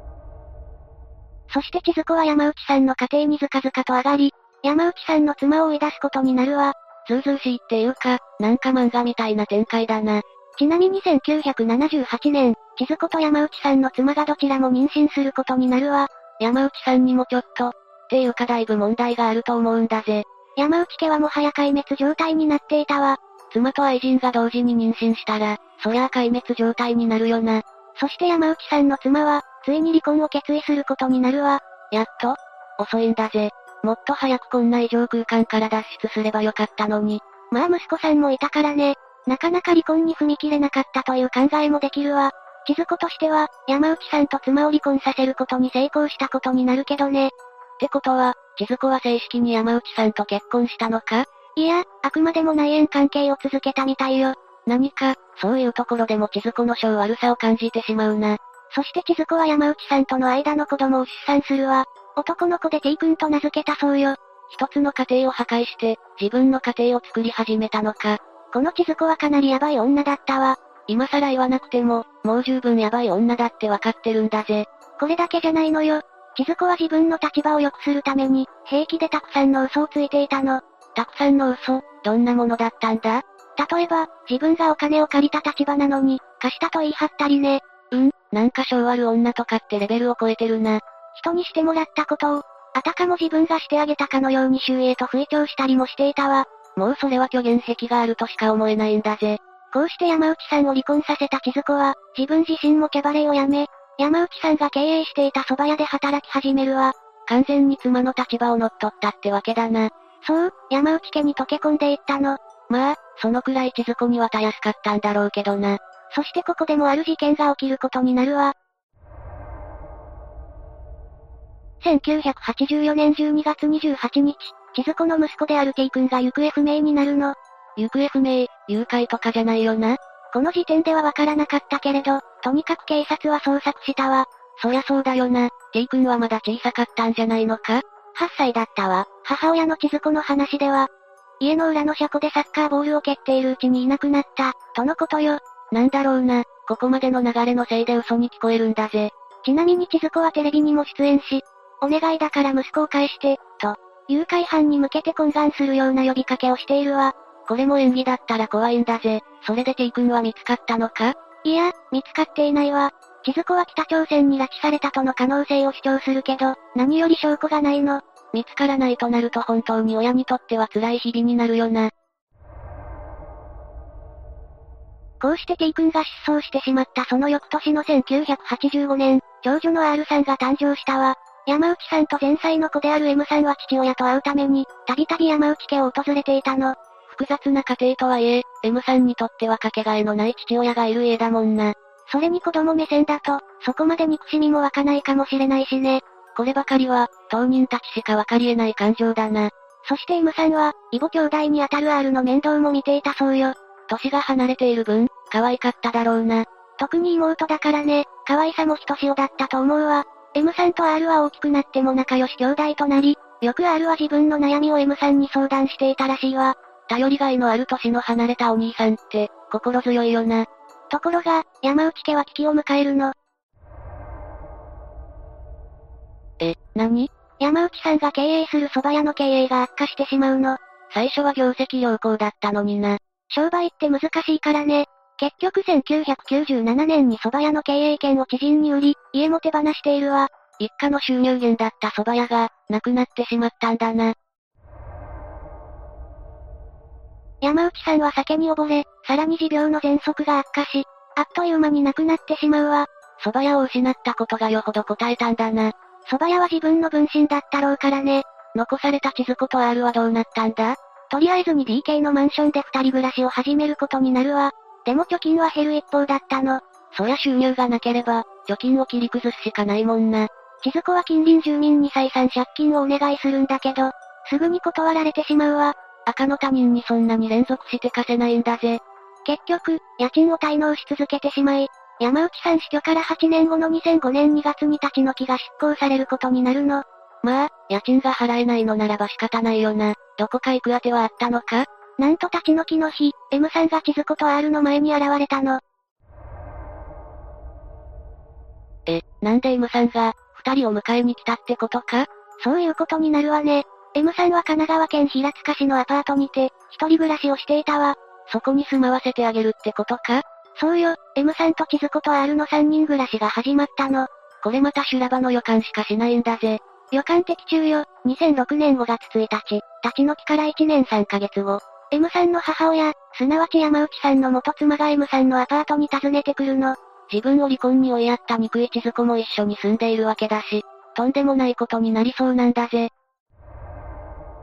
そして千鶴子は山内さんの家庭にずかずかと上がり、山内さんの妻を追い出すことになるわ。ずうずうしいっていうか、なんか漫画みたいな展開だな。ちなみに1978年、千鶴子と山内さんの妻がどちらも妊娠することになるわ。山内さんにもちょっと、っていうかだいぶ問題があると思うんだぜ。山内家はもはや壊滅状態になっていたわ。妻と愛人が同時に妊娠したら、そりゃあ壊滅状態になるよな。そして山内さんの妻は、ついに離婚を決意することになるわ。やっと遅いんだぜ。もっと早くこんな異常空間から脱出すればよかったのに。まあ息子さんもいたからね。なかなか離婚に踏み切れなかったという考えもできるわ。千鶴子としては、山内さんと妻を離婚させることに成功したことになるけどね。ってことは、千鶴子は正式に山内さんと結婚したのかいや、あくまでも内縁関係を続けたみたいよ。何か、そういうところでも千鶴子の性悪さを感じてしまうな。そして千鶴子は山内さんとの間の子供を出産するわ。男の子で T 君と名付けたそうよ。一つの家庭を破壊して、自分の家庭を作り始めたのか。この千鶴子はかなりヤバい女だったわ。今更言わなくても、もう十分ヤバい女だってわかってるんだぜ。これだけじゃないのよ。千鶴子は自分の立場を良くするために、平気でたくさんの嘘をついていたの。たくさんの嘘、どんなものだったんだ例えば、自分がお金を借りた立場なのに、貸したと言い張ったりね。うん、なんか性悪女とかってレベルを超えてるな。人にしてもらったことを、あたかも自分がしてあげたかのように周囲へと吹聴したりもしていたわ。もうそれは虚言癖があるとしか思えないんだぜ。こうして山内さんを離婚させた千鶴子は、自分自身もキャバレーを辞め、山内さんが経営していた蕎麦屋で働き始めるわ。完全に妻の立場を乗っ取ったってわけだな。そう、山内家に溶け込んでいったの。まあ、そのくらい千鶴子にはたやすかったんだろうけどな。そしてここでもある事件が起きることになるわ。1984年12月28日、千鶴子の息子である T 君が行方不明になるの。行方不明、誘拐とかじゃないよな。この時点ではわからなかったけれど、とにかく警察は捜索したわ。そりゃそうだよな。T 君はまだ小さかったんじゃないのか ?8 歳だったわ。母親の千鶴子の話では、家の裏の車庫でサッカーボールを蹴っているうちにいなくなった、とのことよ。なんだろうな、ここまでの流れのせいで嘘に聞こえるんだぜ。ちなみに千鶴子はテレビにも出演し、お願いだから息子を返して、と、誘拐犯に向けて懇願するような呼びかけをしているわ。これも演技だったら怖いんだぜ。それで T 君は見つかったのかいや、見つかっていないわ。千鶴子は北朝鮮に拉致されたとの可能性を主張するけど、何より証拠がないの。見つからないとなると本当に親にとっては辛い日々になるよな。こうして T 君が失踪してしまったその翌年の1985年、長女の R さんが誕生したわ。山内さんと前妻の子である M さんは父親と会うために、たびたび山内家を訪れていたの。複雑な家庭とはいえ、M さんにとってはかけがえのない父親がいる家だもんな。それに子供目線だと、そこまで憎しみも湧かないかもしれないしね。こればかりは、当人たちしかわかり得ない感情だな。そして M さんは、異母兄弟にあたる R の面倒も見ていたそうよ。歳が離れている分、可愛かっただろうな。特に妹だからね、可愛さもひとしおだったと思うわ。M さんと R は大きくなっても仲良し兄弟となり、よく R は自分の悩みを M さんに相談していたらしいわ。頼りがいのある年の離れたお兄さんって、心強いよな。ところが、山内家は危機を迎えるの。え、何山内さんが経営する蕎麦屋の経営が悪化してしまうの。最初は業績良好だったのにな。商売って難しいからね。結局1997年に蕎麦屋の経営権を知人に売り、家も手放しているわ。一家の収入源だった蕎麦屋が、なくなってしまったんだな。山内さんは酒に溺れ、さらに持病の喘息が悪化し、あっという間に亡くなってしまうわ。蕎麦屋を失ったことがよほど答えたんだな。蕎麦屋は自分の分身だったろうからね。残された千鶴子と R はどうなったんだとりあえず 2DK のマンションで二人暮らしを始めることになるわ。でも貯金は減る一方だったの。そりゃ収入がなければ、貯金を切り崩すしかないもんな。千鶴子は近隣住民に再三借金をお願いするんだけど、すぐに断られてしまうわ。赤の他人にそんなに連続して貸せないんだぜ。結局、家賃を滞納し続けてしまい、山内さん死去から8年後の2005年2月に立ち退きが執行されることになるの。まあ、家賃が払えないのならば仕方ないよな。どこか行く当てはあったのかなんと立ち退きの日、M さんが千鶴子と R の前に現れたの。え、なんで M さんが、二人を迎えに来たってことかそういうことになるわね。M さんは神奈川県平塚市のアパートにて、一人暮らしをしていたわ。そこに住まわせてあげるってことかそうよ、M さんと千鶴子と R の3人暮らしが始まったの。これまた修羅場の予感しかしないんだぜ。予感的中よ、2006年5月1日、立ち退きから1年3ヶ月後、M さんの母親、すなわち山内さんの元妻が M さんのアパートに訪ねてくるの。自分を離婚に追いやった憎い千鶴子も一緒に住んでいるわけだし、とんでもないことになりそうなんだぜ。